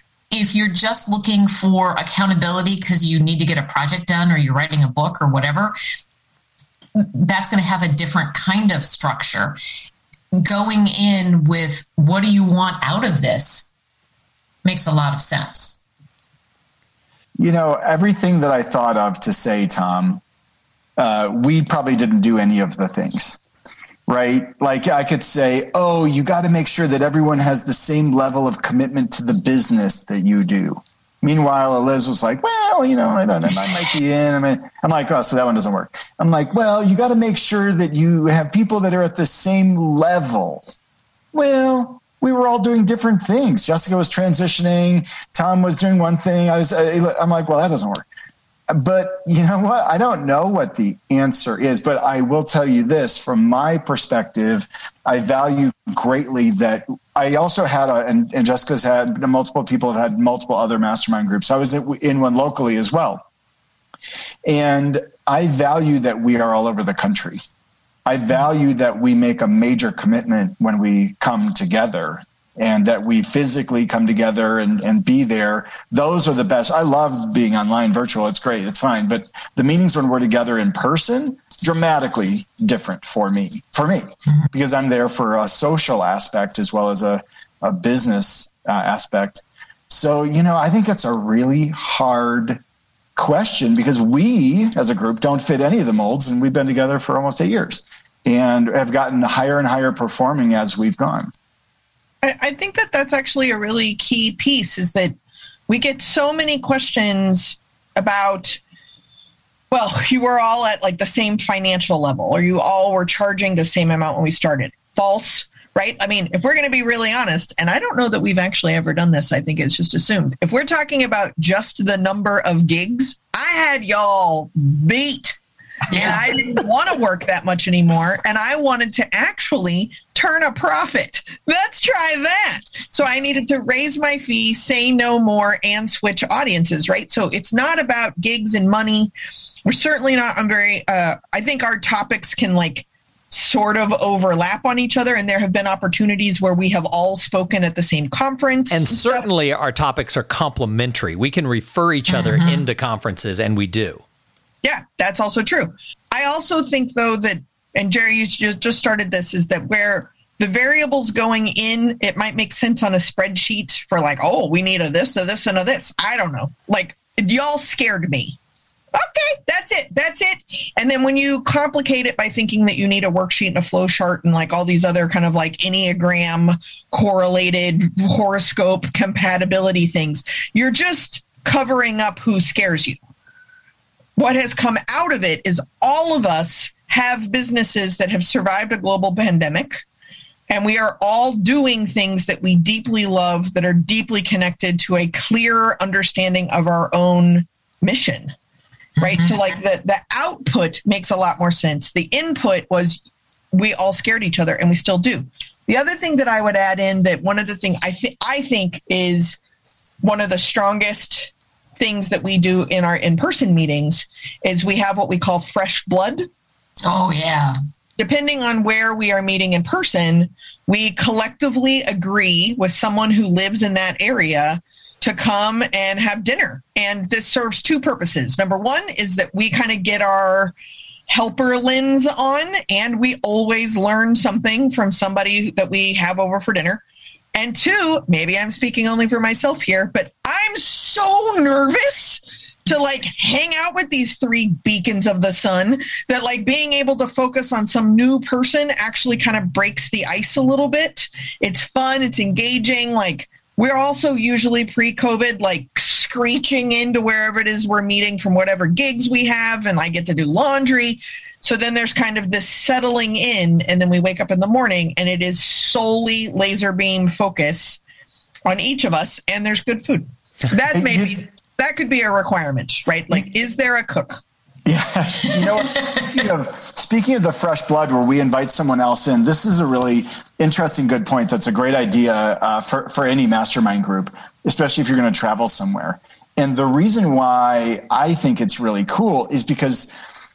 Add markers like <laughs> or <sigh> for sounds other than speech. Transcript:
If you're just looking for accountability because you need to get a project done or you're writing a book or whatever, that's going to have a different kind of structure. Going in with what do you want out of this makes a lot of sense. You know, everything that I thought of to say, Tom, uh, we probably didn't do any of the things, right? Like I could say, oh, you got to make sure that everyone has the same level of commitment to the business that you do. Meanwhile, Eliz was like, well, you know, I don't know, I might be <laughs> in. I mean, I'm like, oh, so that one doesn't work. I'm like, well, you got to make sure that you have people that are at the same level. Well, we were all doing different things. Jessica was transitioning. Tom was doing one thing. I was, I'm like, well, that doesn't work. But you know what? I don't know what the answer is, but I will tell you this from my perspective, I value greatly that I also had a, and, and Jessica's had multiple people have had multiple other mastermind groups. I was in one locally as well. And I value that we are all over the country. I value that we make a major commitment when we come together and that we physically come together and, and be there. Those are the best. I love being online virtual. It's great. It's fine. But the meetings when we're together in person, dramatically different for me, for me, mm-hmm. because I'm there for a social aspect as well as a, a business uh, aspect. So, you know, I think that's a really hard question because we as a group don't fit any of the molds and we've been together for almost eight years and have gotten higher and higher performing as we've gone. I think that that's actually a really key piece is that we get so many questions about well <laughs> you were all at like the same financial level or you all were charging the same amount when we started false right i mean if we're going to be really honest and i don't know that we've actually ever done this i think it's just assumed if we're talking about just the number of gigs i had y'all beat yeah. And I didn't want to work that much anymore. And I wanted to actually turn a profit. Let's try that. So I needed to raise my fee, say no more, and switch audiences, right? So it's not about gigs and money. We're certainly not, I'm very, uh, I think our topics can like sort of overlap on each other. And there have been opportunities where we have all spoken at the same conference. And certainly our topics are complementary. We can refer each other mm-hmm. into conferences, and we do. Yeah, that's also true. I also think, though, that, and Jerry, you just started this, is that where the variables going in, it might make sense on a spreadsheet for like, oh, we need a this, a this, and a this. I don't know. Like, y'all scared me. Okay, that's it. That's it. And then when you complicate it by thinking that you need a worksheet and a flow chart and like all these other kind of like Enneagram correlated horoscope compatibility things, you're just covering up who scares you what has come out of it is all of us have businesses that have survived a global pandemic and we are all doing things that we deeply love that are deeply connected to a clear understanding of our own mission right mm-hmm. so like the the output makes a lot more sense the input was we all scared each other and we still do the other thing that i would add in that one of the things i think i think is one of the strongest things that we do in our in-person meetings is we have what we call fresh blood. Oh yeah. Depending on where we are meeting in person, we collectively agree with someone who lives in that area to come and have dinner. And this serves two purposes. Number one is that we kind of get our helper lens on and we always learn something from somebody that we have over for dinner. And two, maybe I'm speaking only for myself here, but I'm so nervous to like hang out with these three beacons of the sun that like being able to focus on some new person actually kind of breaks the ice a little bit. It's fun, it's engaging. Like we're also usually pre COVID, like screeching into wherever it is we're meeting from whatever gigs we have, and I get to do laundry. So then there's kind of this settling in, and then we wake up in the morning, and it is solely laser beam focus on each of us, and there's good food. That may be that could be a requirement, right? Like, is there a cook? Yeah, you know, speaking of speaking of the fresh blood, where we invite someone else in, this is a really interesting, good point. That's a great idea uh, for for any mastermind group, especially if you're going to travel somewhere. And the reason why I think it's really cool is because